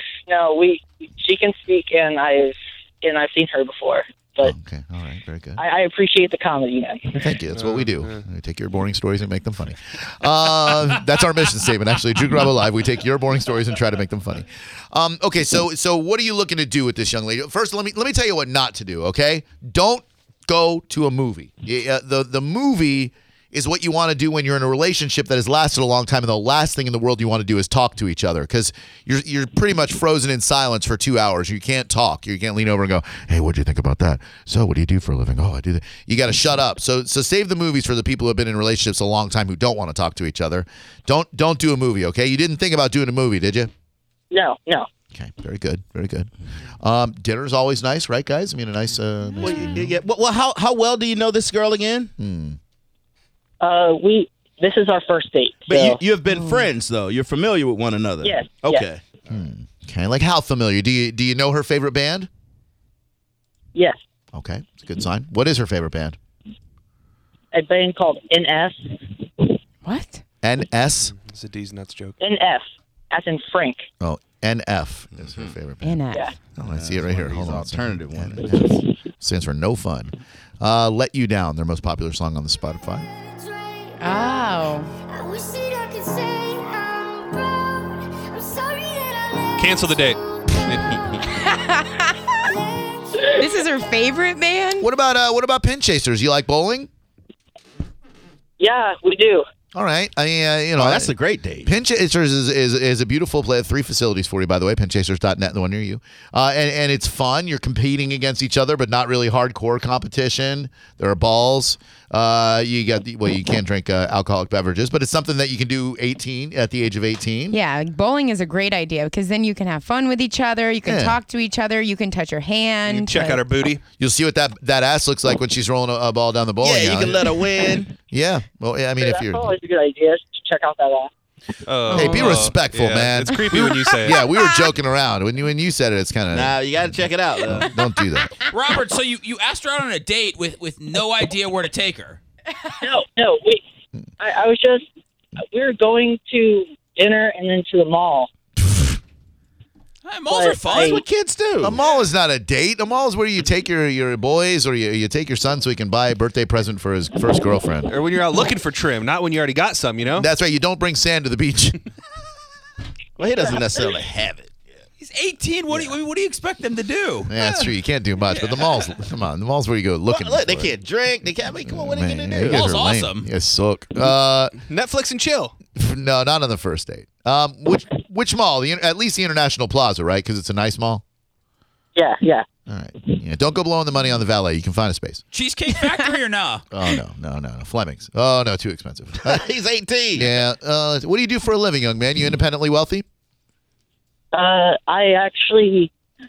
No, we she can speak, and I've and I've seen her before. But Okay. All right. Very good. I, I appreciate the comedy, man. Thank you. That's what we do. We take your boring stories and make them funny. Um, that's our mission statement, actually. Drew Garabo Live. We take your boring stories and try to make them funny. Um, okay, so so what are you looking to do with this young lady? First, let me let me tell you what not to do. Okay, don't go to a movie. Y- uh, the the movie is what you want to do when you're in a relationship that has lasted a long time, and the last thing in the world you want to do is talk to each other because you're you're pretty much frozen in silence for two hours. You can't talk. You can't lean over and go, "Hey, what'd you think about that?" So, what do you do for a living? Oh, I do that. You got to shut up. So, so save the movies for the people who have been in relationships a long time who don't want to talk to each other. Don't don't do a movie. Okay, you didn't think about doing a movie, did you? No, no. Okay, very good, very good. Um, dinner is always nice, right, guys? I mean, a nice. Uh, nice- Well, you- you get- well, well, how how well do you know this girl again? Uh, we this is our first date. But so- you, you have been friends though. You're familiar with one another. Yes, yes. Okay. okay, like how familiar? Do you do you know her favorite band? yes, Okay, it's a good sign. What is her favorite band? a band called NS. What? NS. It's a D's nuts joke. NF, as in Frank. Oh, NF is her favorite band. NF. Oh, I see it right here. These Hold on. a second. alternative one. NF. Stands for No Fun. Uh, Let You Down, their most popular song on the Spotify. Oh. Cancel the date. This is her favorite band? What about uh, what about Pin Chasers? You like bowling? Yeah, we do. All right. I mean, uh, you know, Oh, that's a great date. Pin Chasers is, is, is a beautiful play. Three facilities for you, by the way. Pinchasers.net, the one near you. Uh, and, and it's fun. You're competing against each other, but not really hardcore competition. There are balls. Uh, you got the, well, you can drink uh, alcoholic beverages, but it's something that you can do 18 at the age of 18. Yeah, bowling is a great idea because then you can have fun with each other. You can Yeah. talk to each other. You can touch her hand. You check like- out her booty. You'll see what that that ass looks like when she's rolling a, a ball down the bowling Yeah, you alley. can let her Oh, win. yeah. Well, yeah, I mean, if That's you're always a good idea to check out that app. Oh, Hey, be respectful, yeah. man. It's creepy when you say it. yeah, we were joking around when you when you said it. It's kind of nah, you gotta check it out though. don't do that. Robert, so you, you asked her out on a date with, with no idea where to take her. No, no. We, I, I was just we were going to dinner and then to the mall. Hey, malls are But fun. I- That's what kids do. A mall is not a date. A mall is where you take your, your boys or you, you take your son so he can buy a birthday present for his first girlfriend. Or when you're out looking for trim, not when you already got some, you know? That's right. You don't bring sand to the beach. Well, he doesn't necessarily have it. He's 18. What, do you, what do you expect them to do? yeah, that's true. You can't do much. But the malls, come on, the malls where you go looking. Well, look, they for it. can't drink. They can't. I mean, come on, what are you Man, gonna you do? guys Mall's are lame. awesome. You guys suck. Uh, Netflix and chill. no, not on the first date. Um, which which mall? The, at least the International Plaza, right? Because it's a nice mall. Yeah, yeah. All right. Yeah, don't go blowing the money on the valet. You can find a space. Cheesecake Factory or nah? Oh no, no, no, no. Fleming's. Oh no, too expensive. He's 18. yeah. Uh, what do you do for a living, young man? You independently wealthy? Uh, I actually